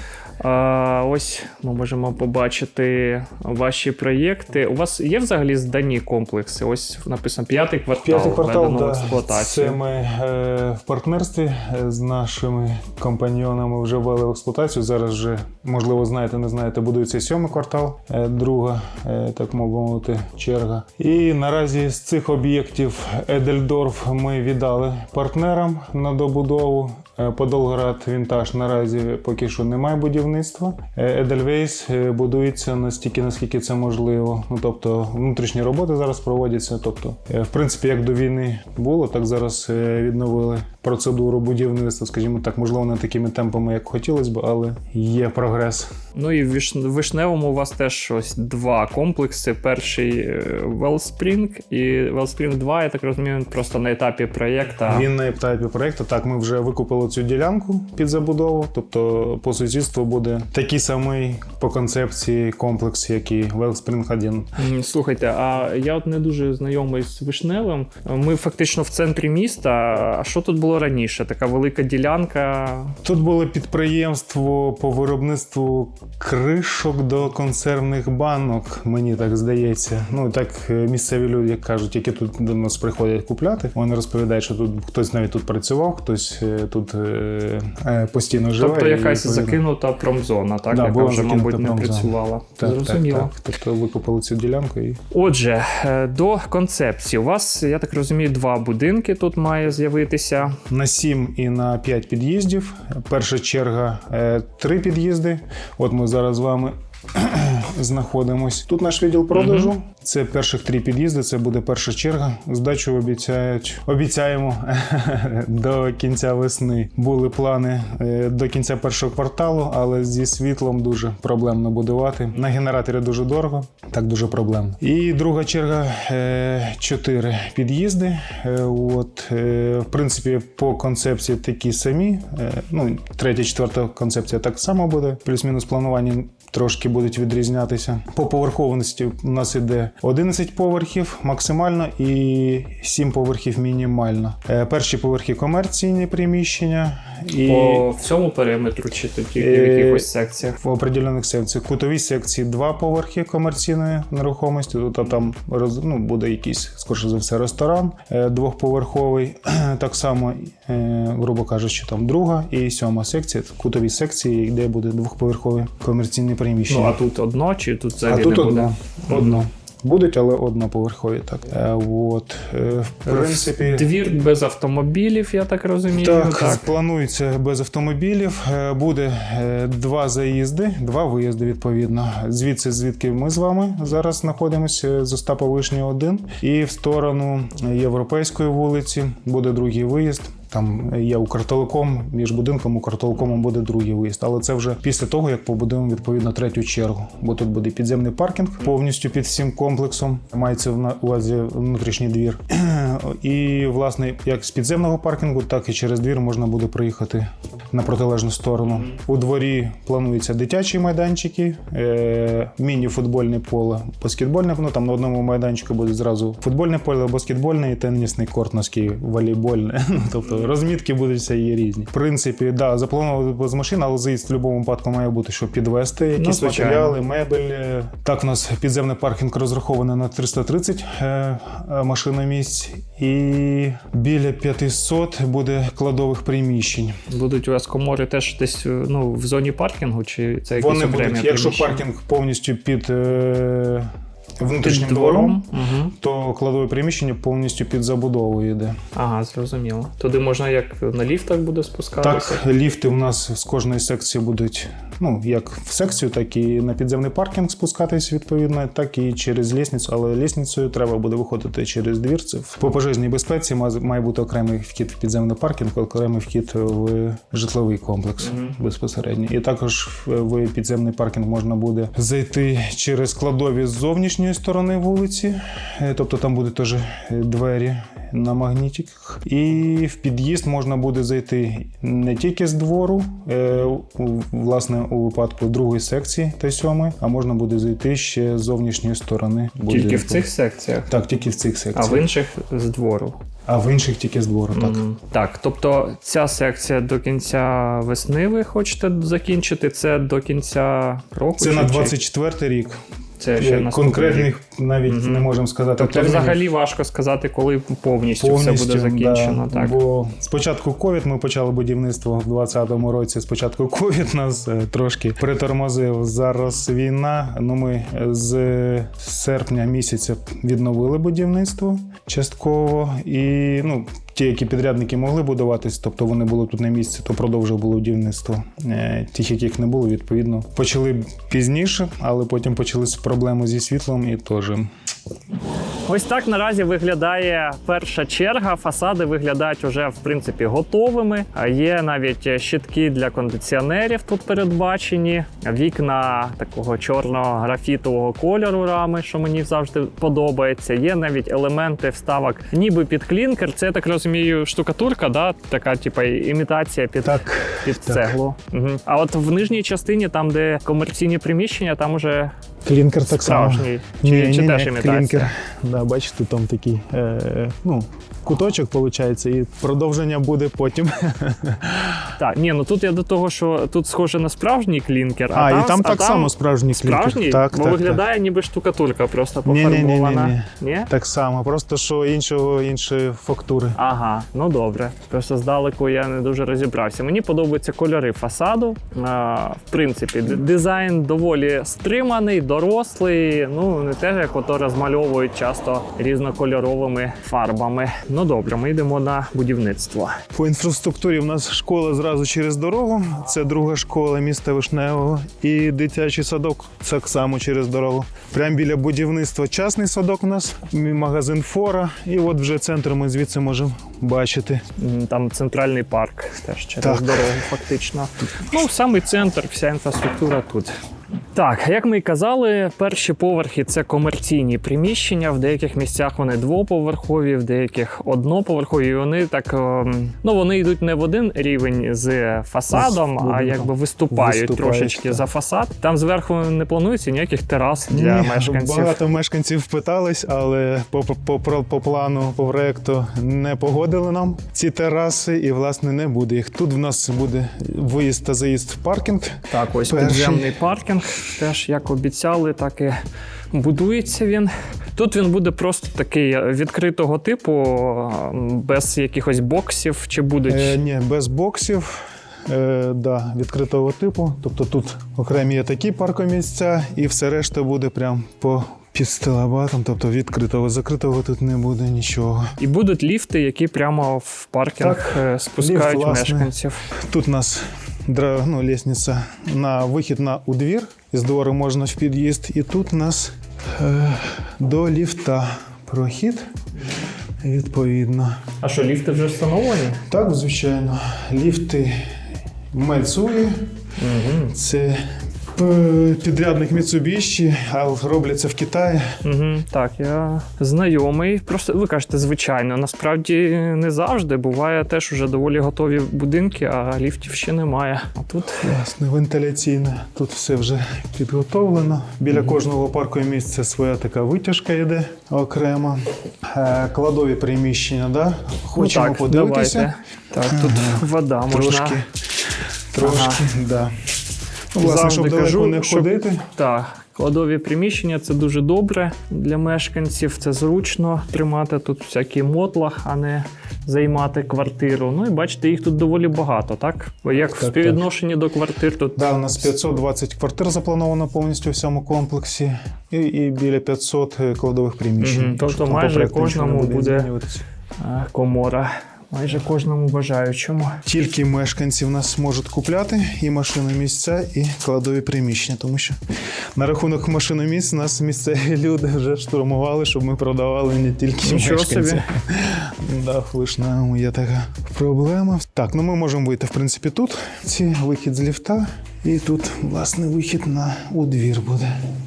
А, ось ми можемо побачити ваші проєкти. У вас є взагалі здані комплекси? Ось написано п'ятий квартал, П'ятий квартал, да, це ми е, в партнерстві е, з нашими компаньйонами вже ввели в експлуатацію. Зараз вже, можливо, знаєте, не знаєте, будується сьомий квартал, е, друга, е, так мовити, черга. І наразі з цих об'єктів Едельдорф ми віддали партнерам на добудову. Е, Подолград Вінтаж наразі поки що немає будівництва. Е, Edelweiss е, будується настільки, наскільки це можливо. Ну тобто внутрішні роботи зараз проводяться. Тобто, в принципі, як до війни було, так зараз відновили процедуру будівництва, скажімо так, можливо, не такими темпами, як хотілося б, але є прогрес. Ну і в вишневому у вас теж ось два комплекси. Перший Wellspring і Wellspring 2, я так розумію, просто на етапі проєкту. Він на етапі проекту. Так, ми вже викупили цю ділянку під забудову. Тобто, по сусідству буде такий самий по концепції комплекс, як і Wellspring 1. Слухайте, а я от не дуже знайомий з Вишневим. Ми фактично в центрі міста. А що тут було раніше? Така велика ділянка. Тут було підприємство по виробництву кришок до консервних банок, мені так здається. Ну так е, місцеві люди кажуть, які тут до нас приходять купляти. Вони розповідають, що тут хтось навіть тут працював, хтось е, тут постійно живе. Тобто якась відповідно, закинута промзона, так, Да, яка вже, мабуть, не працювала. Так, Зрозуміло. Так, так. Тобто викупили цю ділянку і Отже, е, до концепції. У вас, я так розумію, два будинки тут має з'явитися. на 7 і на 5 під'їздів. Перша черга е, три під'їзди. От ми зараз з вами. Знаходимось. Тут наш відділ продажу. Це перших три під'їзди. Це буде перша черга. Здачу обіцяють. Обіцяємо до кінця весни. Були плани е, до кінця першого кварталу, але зі світлом дуже проблемно будувати. На генераторі дуже дорого, так дуже проблемно. І друга черга е, чотири під'їзди. Е, От, в принципі, по концепції такі самі. Ну, третя, четверта концепція так само буде. Плюс-мінус планування трошки будуть відрізнятися. По поверховості у нас іде 11 поверхів максимально і 7 поверхів мінімально. Е, Перші поверхи комерційні приміщення і По всьому периметру, чи тільки в Е, якихось секціях. в определених секціях. В кутовій секції два поверхи комерційної нерухомості. Тобто там роз, ну, буде якийсь, скоріше за все, ресторан е, двохповерховий. Так само, грубо кажучи, там друга і сьома секція. В кутовій секції, де буде двохповерхові комерційні Ну, приміщення. а тут одно, чи тут а тут не буде? одно. одно. Будуть, але одноповерхові. Так. Е, от. Е, в принципі. Двір без автомобілів, я так розумію. Так, планується без автомобілів. Е, Буде е, два заїзди, два виїзди відповідно. Звідси, звідки ми з вами зараз знаходимося, з Остапа Вишні 1. І в сторону Європейської вулиці буде другий виїзд. Там є Укртелеком, між будинком Укртелекомом буде другий виїзд. Але це вже після того, як побудуємо відповідно третю чергу. Бо тут буде підземний паркінг повністю під всім комплексом. Мається на- увазі внутрішній двір. І власне, як з підземного паркінгу, так і через двір можна буде приїхати на протилежну сторону. У дворі плануються дитячі майданчики, е- міні-футбольне поле, баскетбольне. Ну там на одному майданчику буде зразу футбольне поле, баскетбольне і тенісний корт носки, волейбольне. Ну, Тобто розмітки будуть всі є різні. В принципі, да, заплановано без машин, але заїзд в будь-якому випадку має бути, щоб підвести якісь звичайно. матеріали, мебель. Так, у нас підземний паркінг розрахований на 330 е, е, машиномісць, і біля 500 буде кладових приміщень. Будуть у вас комори теж десь ну, в зоні паркінгу, чи це якісь Вони окремі будуть, якщо приміщення? паркінг повністю під е, внутрішнім Під двором, Угу. то кладове приміщення повністю під забудовою йде. Ага, зрозуміло. Туди можна як на ліфтах буде спускатися. Так, ліфти у нас з кожної секції будуть ну як в секцію, так і на підземний паркінг спускатись відповідно, так і через лісницю. Але лісницею треба буде виходити через двір. Це по пожежній безпеці має- бути окремий вхід в підземний паркінг, окремий вхід в житловий комплекс безпосередньо. І також в підземний паркінг можна буде зайти через складові з зовнішньої сторони вулиці, Е, тобто там будуть теж е, двері на магнітиках. І в під'їзд можна буде зайти не тільки з двору, е, власне, у випадку другої секції та сьомої, а можна буде зайти ще з зовнішньої сторони. Тільки в цих секціях, Так, тільки в цих секціях. а в інших з двору. А в інших тільки з двору, так. Мгм. Так, тобто ця секція до кінця весни ви хочете закінчити, це до кінця року? Це чи- на чи 24 рік. Це ще Е, наступний рік? Конкретних навіть Мгм. не можемо сказати. Тобто, термінів. взагалі важко сказати, коли повністю, все буде закінчено. да. Так. Бо спочатку ковід ми почали будівництво в 2020 році. Спочатку ковід нас е, трошки притормозив. Зараз війна. Ну ми з серпня місяця відновили будівництво частково і ну. Ті, які підрядники могли будуватись, тобто вони були тут на місці, то продовжували будівництво. Е, Тих, яких не було, відповідно, почали пізніше, але потім почалися проблеми зі світлом і теж. Ось так наразі виглядає перша черга. Фасади виглядають вже в принципі готовими. Є навіть щитки для кондиціонерів тут передбачені. Вікна такого чорного графітового кольору рами, що мені завжди подобається. Є навіть елементи вставок, ніби під клінкер. Це я так розумію, штукатурка, да? така, типа імітація під, Так, під так. цеглу. Угу. А от в нижній частині, там, де комерційні приміщення, там уже клінкер так само. справжній. Чи, чи теж імітація? клінкер. Да, бачите, там такий е, ну, куточок виходить, і продовження буде потім. Так, ні, ну тут я до того, що тут схоже на справжній клінкер, а, А, там, і там а так само справжній клінкер. справжній, Так, бо так, виглядає ніби штукатурка, просто Ні-ні-ні-ні-ні. пофарбована. Ні? так. так само, просто що іншого, іншої фактури. Ага, ну добре. Просто здалеку я не дуже розібрався. Мені подобаються кольори фасаду. А, в принципі, д- дизайн доволі стриманий, дорослий. Ну не те, як ото розмальовують часто різнокольоровими фарбами. Ну добре, ми йдемо на будівництво. По інфраструктурі в нас школа зразу через дорогу. Це друга школа міста Вишневого. І дитячий садок так само через дорогу. Прямо біля будівництва частний садок у нас, магазин Фора. І от вже центр ми звідси можемо бачити. Там центральний парк теж через Так. дорогу, фактично. Ну, самий центр, вся інфраструктура тут. Так, як ми і казали, перші поверхи це комерційні приміщення. В деяких місцях вони двоповерхові, в деяких одноповерхові. І вони так ем, ну вони йдуть не в один рівень з фасадом, З а якби виступають, Виступають, трошечки так. за фасад. Там зверху не планується ніяких терас для Ні, мешканців. Багато мешканців питались, але по, по, по, по плану, по проекту не погодили нам ці тераси, і власне не буде їх. Тут в нас буде виїзд та заїзд в паркінг. Так, ось Перший. підземний паркінг. Теж як обіцяли, так і будується він. Тут він буде просто такий відкритого типу, без якихось боксів, чи будуть. Е, ні, без боксів. Е, да, відкритого типу. Тобто тут окремі є такі паркомісця, і все решта буде прям по під стелабатом, тобто відкритого, закритого тут не буде нічого. І будуть ліфти, які прямо в паркінг Так, е, спускають ліфт, мешканців. Тут у нас ну, лестница на вихід на у двір. Із двору можна в під'їзд. І тут у нас е, до ліфта прохід. Відповідно. А що, ліфти вже встановлені? Так, звичайно, ліфти мальцує. Угу. Це підрядник Mitsubishi, а робляться в Китаї. Угу. Так, я знайомий. Просто ви кажете, звичайно. Насправді не завжди. Буває теж уже доволі готові будинки, а ліфтів ще немає. А тут Власне, вентиляційне. Тут все вже підготовлено. Біля кожного парку місця своя така витяжка йде окремо. Е, Кладові приміщення, да? Хочемо ну, так, подивитися. давайте. Так, тут вода можна. Трошки. Трошки, да. Ну, власне, Завжди щоб далеко кажу, не щоб- ходити. Так, кладові приміщення це дуже добре для мешканців. Це зручно тримати тут всякий мотлах, а не займати квартиру. Ну і бачите, їх тут доволі багато, так? Як в Так, співвідношенні до квартир тут Да, у нас 520 квартир заплановано повністю в цьому комплексі, і, і біля 500 кладових приміщень. Мгм, тобто майже кожному буде- е, комора. Майже кожному бажаючому. Тільки мешканці в нас можуть купляти і машиномісця, і кладові приміщення, тому що на рахунок машиномісць нас місцеві люди вже штурмували, щоб ми продавали не тільки Нічого мешканці. собі. Да, Вишневому є така проблема. Так, ну ми можемо вийти, в принципі, тут. Ці вихід з ліфта, і тут, власне, вихід на у двір буде.